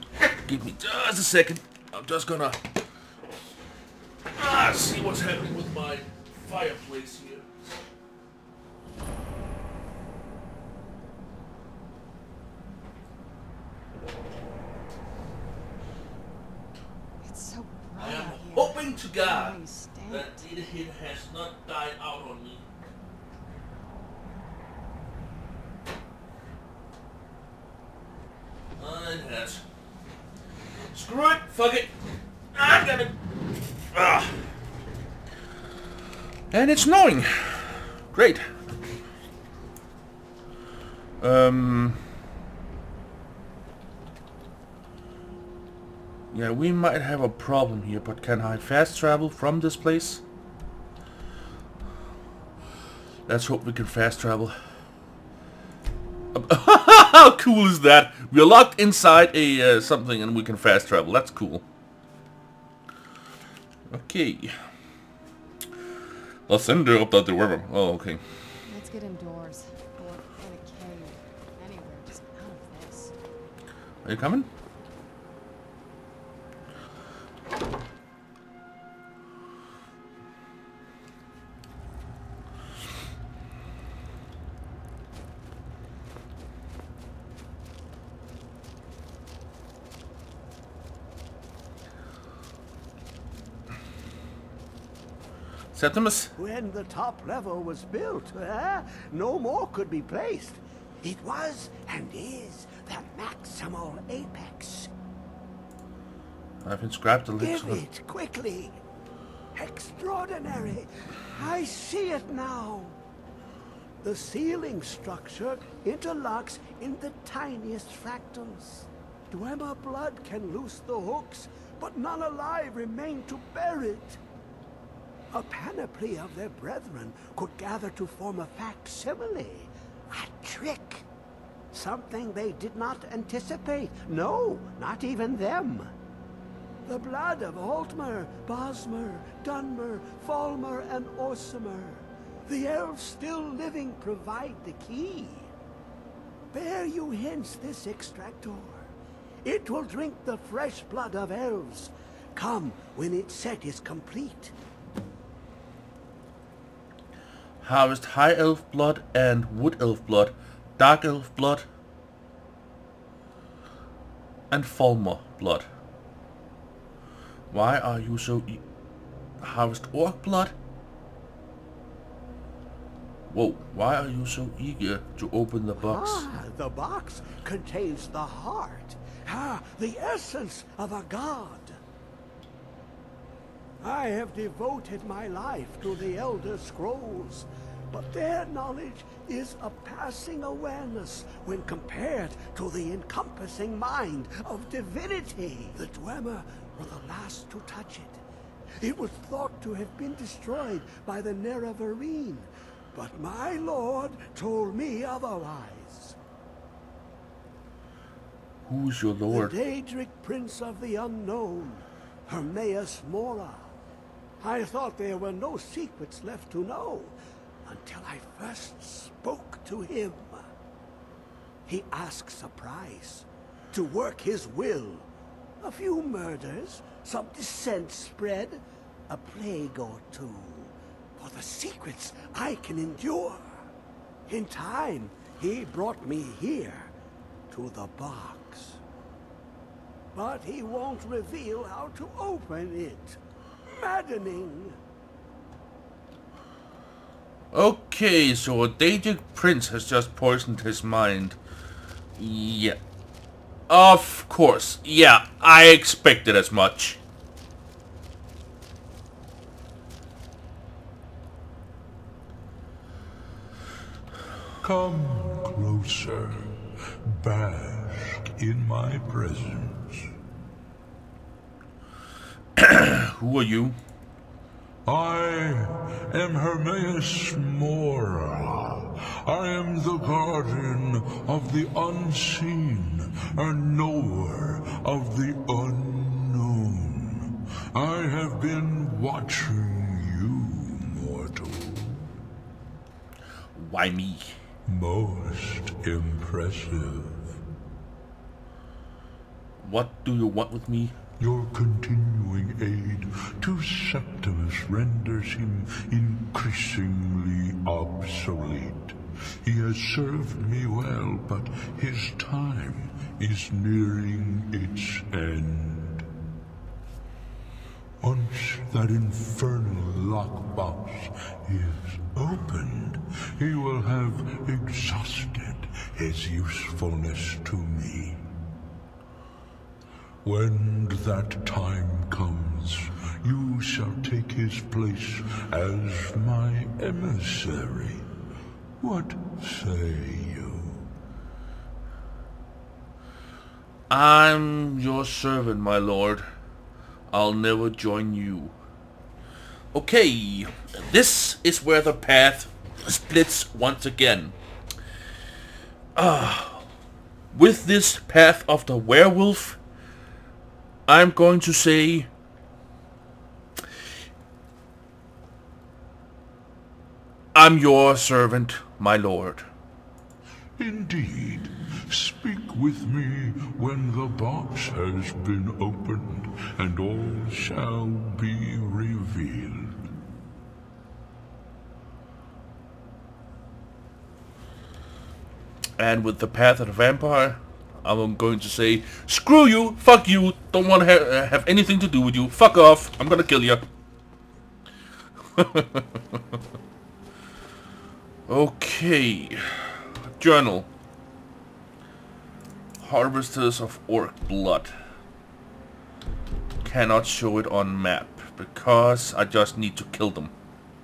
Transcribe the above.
Give me just a second. I'm just gonna ah, see what's happening with my fireplace here. It's so I bright am out here. hoping to God Really stank. That it has not died out on me. It has. Screw it! Fuck it! I'm gonna... Ah. And it's snowing! Great. Um... we might have a problem here, but can I fast travel from this place? Let's hope we can fast travel. How cool is that? We are locked inside a uh, something and we can fast travel. That's cool. Okay. Ascender up the river. Oh, okay. Let's get indoors. Or in a cave. Anywhere, just out of this. Are you coming? Septimus? When the top level was built, eh, no more could be placed. It was and is the maximal apex. I've inscribed the Give it quickly. Extraordinary. I see it now. The ceiling structure interlocks in the tiniest fractals. Dwemer blood can loose the hooks, but none alive remain to bear it. A panoply of their brethren could gather to form a facsimile. A trick. Something they did not anticipate. No, not even them. The blood of Altmer, Bosmer, Dunmer, Falmer, and Orsimer. The elves still living provide the key. Bear you hence this extractor. It will drink the fresh blood of elves. Come when its set is complete. Harvest high elf blood and wood elf blood, dark elf blood, and Falmer blood. Why are you so e- harvest orc blood? Whoa, why are you so eager to open the box? Ah, the box contains the heart. Ah, the essence of a god. I have devoted my life to the Elder Scrolls, but their knowledge is a passing awareness when compared to the encompassing mind of divinity. The Dwemer were the last to touch it. It was thought to have been destroyed by the Nerevarine, but my lord told me otherwise. Who's your lord? The Daedric Prince of the Unknown, Hermaeus Mora. I thought there were no secrets left to know until I first spoke to him. He asks a price to work his will. A few murders, some dissent spread, a plague or two. For the secrets I can endure. In time, he brought me here, to the box. But he won't reveal how to open it. Maddening. Okay, so a Daedric prince has just poisoned his mind. Yeah. Of course. Yeah, I expected as much. Come closer. Bask in my presence. Who are you? I am Hermaeus Mora. I am the guardian of the unseen, and knower of the unknown. I have been watching you, mortal. Why me? Most impressive. What do you want with me? Your continuing aid to Septimus renders him increasingly obsolete. He has served me well, but his time is nearing its end. Once that infernal lockbox is opened, he will have exhausted his usefulness to me. When that time comes, you shall take his place as my emissary. What say you? I'm your servant, my lord. I'll never join you. Okay, this is where the path splits once again. Ah, with this path of the werewolf, I'm going to say I'm your servant, my lord. Indeed. Speak with me when the box has been opened, and all shall be revealed. And with the path of the vampire, I'm going to say, screw you, fuck you, don't want to ha- have anything to do with you, fuck off, I'm gonna kill you. okay. Journal. Harvesters of Orc Blood. Cannot show it on map because I just need to kill them.